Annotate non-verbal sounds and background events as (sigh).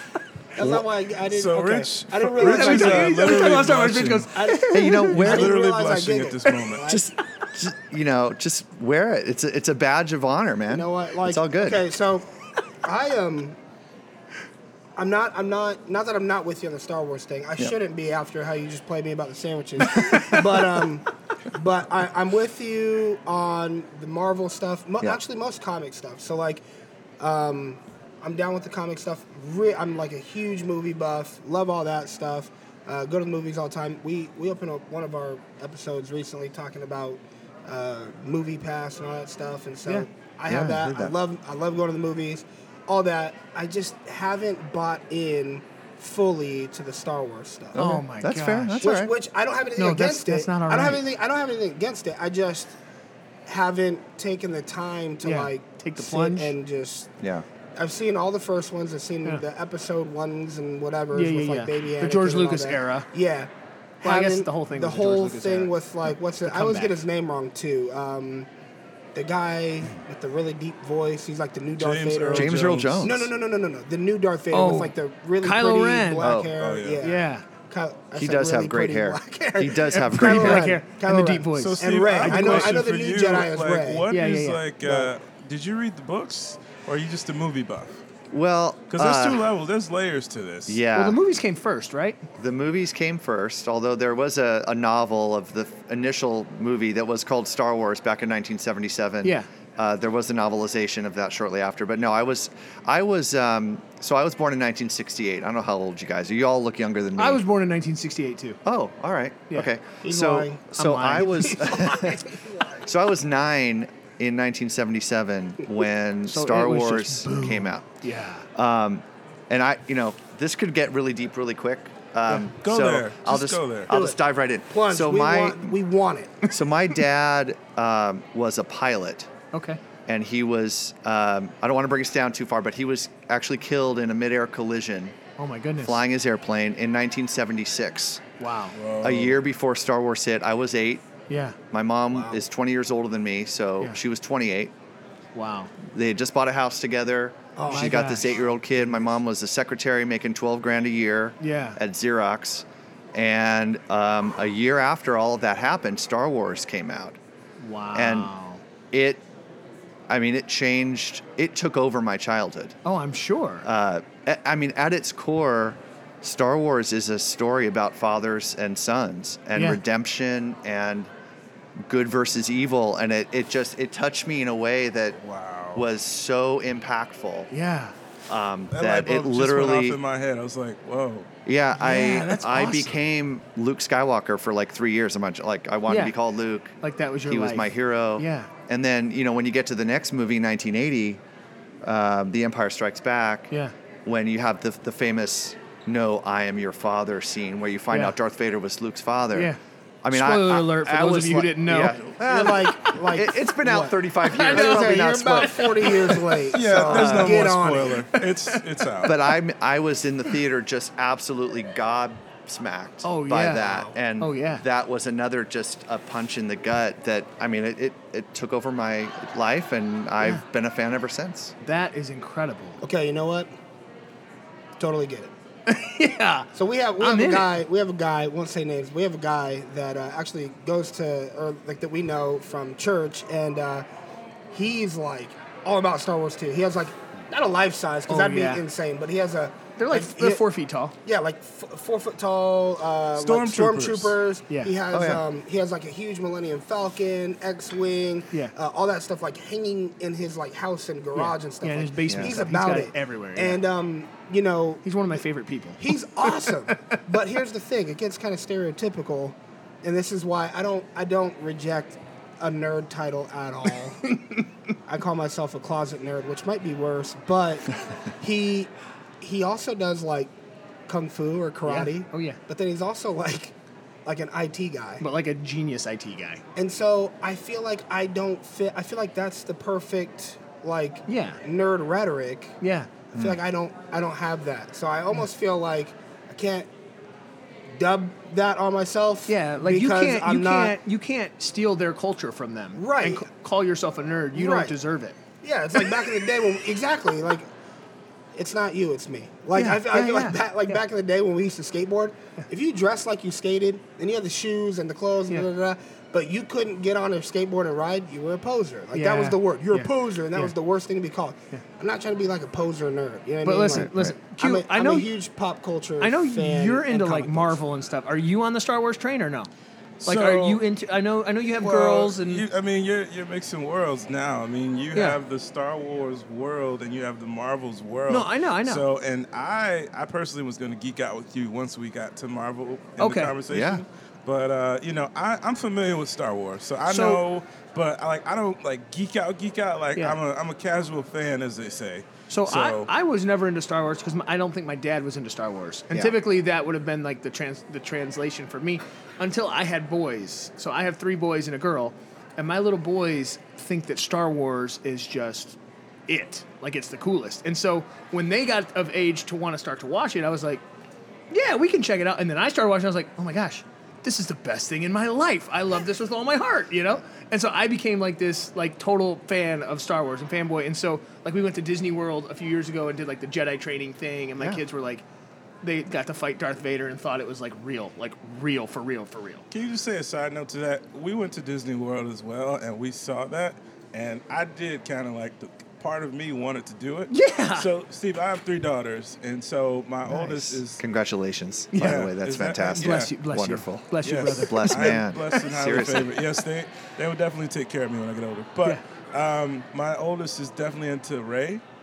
That's not why I, I didn't. So okay. Rich- I didn't realize. Rich I is, did uh, literally I'm sorry, blushing. Rich goes, I didn't- hey, you know I wear didn't it. Literally realize I blushing at giggled. this moment. (laughs) Just, just you know, just wear it. It's a it's a badge of honor, man. You know what? Like it's all good. Okay, so I am. I'm not. I'm not. Not that I'm not with you on the Star Wars thing. I shouldn't be after how you just played me about the sandwiches. (laughs) but um, but I, I'm with you on the Marvel stuff. Mo- Yeah. Actually, most comic stuff. So like, um, I'm down with the comic stuff. Re- I'm like a huge movie buff. Love all that stuff. Uh, go to the movies all the time. We we opened up one of our episodes recently talking about uh, movie pass and all that stuff. And so Yeah. I Yeah, have I that. heard I that. love I love going to the movies, all that. I just haven't bought in fully to the Star Wars stuff. "Oh my That's gosh. fair. That's which all right. which I don't have anything No, that's- against it. that's not I all don't have right. anything I don't have anything against it. I just haven't taken the time to Yeah, like take the sit plunge. and just yeah. I've seen all the first ones. I've seen Yeah. the episode ones and whatever Yeah, with yeah, like yeah. Baby The Anakin George and all Lucas that. era. Yeah. Well, I guess Having the whole thing The was the George whole Lucas thing era. with like what's it? I always comeback. get his name wrong too. Um, the guy with the really deep voice. He's like the new Darth James Vader. Earl James Jones. Earl Jones. No, no, no, no, no, no, no. The new Darth Vader Oh, with like the really Kylo pretty Ren. black Oh. hair. Oh, yeah. yeah. Yeah. Ky- I He said does really have great pretty hair. (laughs) black hair. He does have Pretty great hair. black hair Kylo and the Ren. deep voice. So, Steve, Ray. I have a I know- I question know the for new you. Jedi is like, Ray. What Yeah, yeah, is, yeah. like, uh, did you read the books or are you just a movie buff? Well, Because there's uh, two levels, there's layers to this. Yeah, Well, the the, movies came first, right? movies came first, although there was a, a novel of the f- initial movie that was called Star Wars back in 1977. Yeah. Uh, there was a novelization of that shortly after, but no, I was, I was, um, so I was born in 1968. I don't know how old you guys are. You all look younger than me. I was born in 1968 too. Oh, all right. Yeah. Okay. He's so lying. (laughs) so I'm lying. I was So I was nine in 1977 when So it Star was Wars just boom. came out, Yeah. and I, you know, this could get really deep really quick. Um, Go so there. I'll Just just, go there. I'll Do just it. dive right in. Plunge. so we, my want, we want it. (laughs) so my dad um, was a pilot. okay. and he was um, i don't want to bring us down too far but he was actually killed in a midair collision Oh my goodness. flying his airplane in 1976 Wow. a year before star wars hit i was eight Yeah. my mom is 20 years older than me so Yeah. she was 28 Wow. they had just bought a house together Oh, my she's got this gosh. eight-year-old kid my mom was a secretary making 12 grand a year Yeah. at xerox and um, a year after all of that happened star wars came out Wow. and it i mean it changed it took over my childhood oh, I'm sure. uh, a- I mean, at its core, Star Wars is a story about fathers and sons and Yeah. redemption and good versus evil, and it, it just it touched me in a way that Wow. was so impactbulb yeah. um, That, light bulb that, it just went literally off in my head. I was like, whoa. yeah, Yeah, I that's I awesome. became Luke Skywalker for like three years. I'm not- like I wanted Yeah. to be called Luke. Like that was your he was life. my hero. Yeah. And then you know when you get to the next movie, 1980, uh, The Empire Strikes Back. Yeah. When you have the the famous "No, I am your father" scene, where you find Yeah. out Darth Vader was Luke's father. Yeah. I mean, Spoiler I, I, alert for I those was of you who like- didn't know. yeah. You're like, (laughs) like It, has been out what? (laughs) 35 years. I was gonna probably say, not you're spoiled. about 40 years late. Yeah, so uh, there's no get more on it. spoiler. It's (laughs) it's out. but I'm I was in the theater just absolutely gobsmacked Oh, by yeah. that, and Oh, yeah. that was another just a punch in the gut that I mean it it, it took over my life, and Yeah. I've been a fan ever since. That is incredible. (laughs) Okay, you know what? Totally get it. Yeah. So we have we I'm have in a it. guy we have a guy won't say names we have a guy that uh, actually goes to or like that we know from church and uh, he's like all about Star Wars too. He has like not a life size because Oh, that'd yeah. be insane, but he has a They're like he- they're four feet tall. Yeah, like f- four foot tall uh, like Stormtroopers. stormtroopers. Yeah. He has Oh, yeah. um, he has like a huge Millennium Falcon, X Wing, Yeah. uh, all that stuff like hanging in his like house and garage Yeah. and stuff. Yeah, in like, his basement He's and stuff. He's about it got it everywhere, yeah. And um, you know, He's one of my favorite people. He's awesome. but here's the thing: it gets kind of stereotypical, and this is why I don't I don't reject a nerd title at (laughs) all. I call myself a closet nerd, which might be worse. (laughs) But he he also does like kung fu or karate. Yeah. Oh, yeah. But then he's also like like an IT guy. But like a genius IT guy. And so I feel like I don't fit. I feel like that's the perfect like Yeah. nerd rhetoric. Yeah. I feel like I don't I don't have that. So I almost feel like I can't dub that on myself. Yeah, like you because can't I'm you not- can't you can't steal their culture from them. Right. And c- call yourself a nerd. You Right. don't deserve it. Yeah, it's like back in the day when exactly like it's not you, it's me. Like Yeah, I, feel- I yeah, feel yeah, like back like yeah. back in the day when we used to skateboard, if you dressed like you skated and you had the shoes and the clothes, and Yeah. blah, blah, blah, but you couldn't get on a skateboard and ride, you were a poser. Like that was Yeah, the word. You're yeah, a poser, and that yeah. was the worst thing to be called. I'm not trying to be like a poser nerd. You know what I mean? But listen, Like, listen. Q, I'm a, I I'm know a huge pop culture. I know fan you're and into comic like books. Marvel and stuff. Are you on the Star Wars train or no? Like, So- are you into? I know, I know you have Well, girls and you, I mean, you're you're mixing worlds now. I mean, you Yeah. have the Star Wars world and you have the Marvel's world. No, I know, I know. So, and I I personally was going to geek out with you once we got to Marvel in Okay. the conversation. Yeah. But uh, you know, I, I'm familiar with Star Wars, so I So- know. But I, like, I don't like geek out, geek out. Like, Yeah. I'm a I'm a casual fan, as they say. So, I, I was never into Star Wars because I don't think my dad was into Star Wars, and Yeah. typically that would have been like the trans the translation for me until I had boys. So I have three boys and a girl, and my little boys think that Star Wars is just it, like it's the coolest. And so when they got of age to want to start to watch it, I was like, yeah, we can check it out. And then I started watching. I was like, oh my gosh, this is the best thing in my life. I love this with all my heart, you know. And so I became like this like total fan of Star Wars and fanboy. And so like we went to Disney World a few years ago and did like the Jedi training thing, and my Yeah. kids were like, they got to fight Darth Vader and thought it was like real, like real for real for real. Can you just say a side note to that? We went to Disney World as well, and we saw that, and I did kind of like the part of me wanted to do it. Yeah. So, Steve, I have three daughters, and so my oldest is Congratulations, by Yeah. the way. That's Is that- fantastic. Yeah. Bless you, bless Wonderful. you, bless you, Yes. brother. Blessed I am man. Blessed and highly Seriously. favored. Yes, they they will definitely take care of me when I get older. But um, my oldest is definitely into Ray.